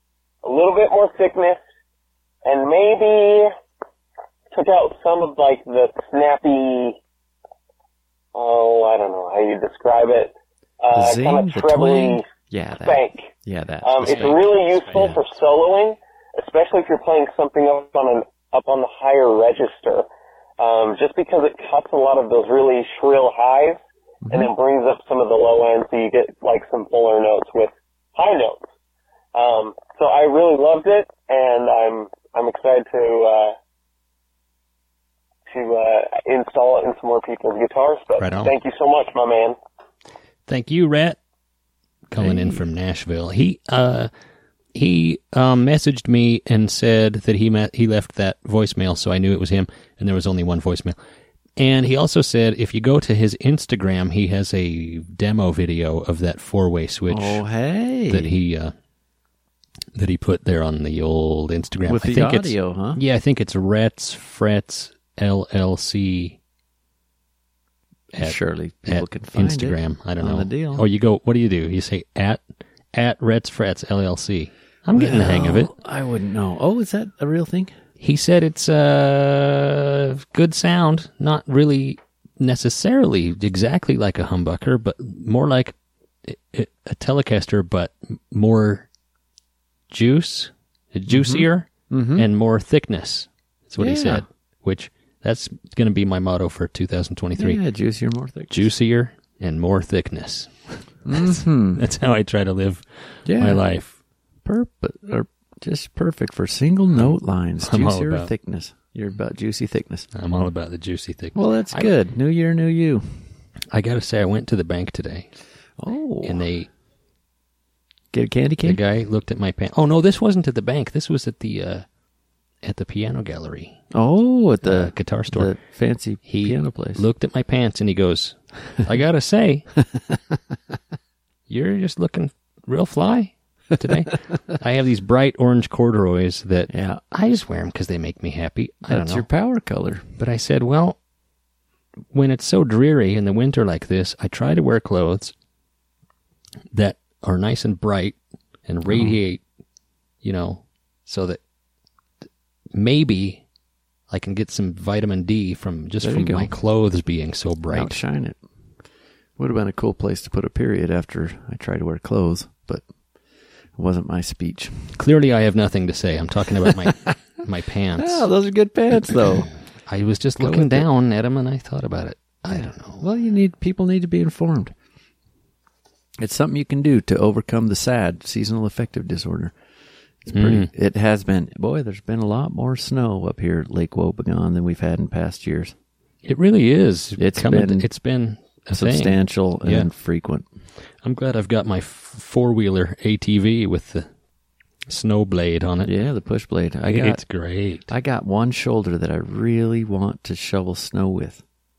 a little bit more thickness, and maybe took out some of like the snappy, oh, I don't know how you describe it, uh, kind Zing, of the trebly twang. Yeah, that. spank. Yeah, that. Um, it's really useful Yeah. for soloing, especially if you're playing something up on an up on the higher register, um, just because it cuts a lot of those really shrill highs and then brings up some of the low end, so you get like some fuller notes with high notes. Um, so I really loved it, and I'm I'm excited to uh, to uh, install it in some more people's guitars. But Right on. thank you so much, my man. Thank you, Rhett. Coming in from Nashville. He uh he um, messaged me and said that he met, he left that voicemail, so I knew it was him, and there was only one voicemail. And he also said if you go to his Instagram, he has a demo video of that four way switch oh hey. that he uh, that he put there on the old Instagram. With I the think it's- audio, huh? Yeah, I think it's Rets Frets LLC at- Surely people at can find it Instagram. I don't on know the deal. Oh, you go. What do you do? You say at at Rets Frets LLC. I'm getting the hang of it. Oh, I wouldn't know. Oh, is that a real thing? He said it's uh, good sound, not really necessarily exactly like a humbucker, but more like a, a a Telecaster, but m- more juice, juicier, and more thickness. That's what he Mm-hmm. Yeah. said. Which that's going to be my motto for 2023: Yeah, juicier, more thick. juicier and more thickness. that's how I try to live Mm-hmm. yeah, my life. Perp- or just perfect for single note lines. I'm all juicier about- thickness. You're about juicy thickness. I'm all about the juicy thickness. Well, that's good. New year, new you. I got to say, I went to the bank today, Oh, and they get a candy The cane. guy looked at my pants. Oh no, this wasn't at the bank. This was at the uh, at the piano gallery, Oh, at the the guitar store. the fancy he piano place. looked at my pants and he goes, "I gotta say, you're just looking real fly today. I have these bright orange corduroys that yeah, I just wear them because they make me happy. I don't that's know." your power color. But I said, well, when it's so dreary in the winter like this, I try to wear clothes that are nice and bright and Uh-huh. radiate, you know, so that maybe I can get some vitamin D from just There from you go. my clothes being so bright. Outshine it. Would have been a cool place to put a period after I tried to wear clothes, but it wasn't my speech. Clearly, I have nothing to say. I'm talking about my my pants. Oh, those are good pants, though. I was just looking down at 'em at them and I thought about it. I don't know. well, you need people need to be informed. It's something you can do to overcome the sad seasonal affective disorder. It's pretty. It has been. Boy, there's been a lot more snow up here at Lake Wobegon than we've had in past years. It really is. It's coming. been it's been a thing. substantial Yeah. and frequent. I'm glad I've got my four wheeler ATV with the snow blade on it. Yeah, the push blade. I got it's great. I got one shoulder that I really want to shovel snow with.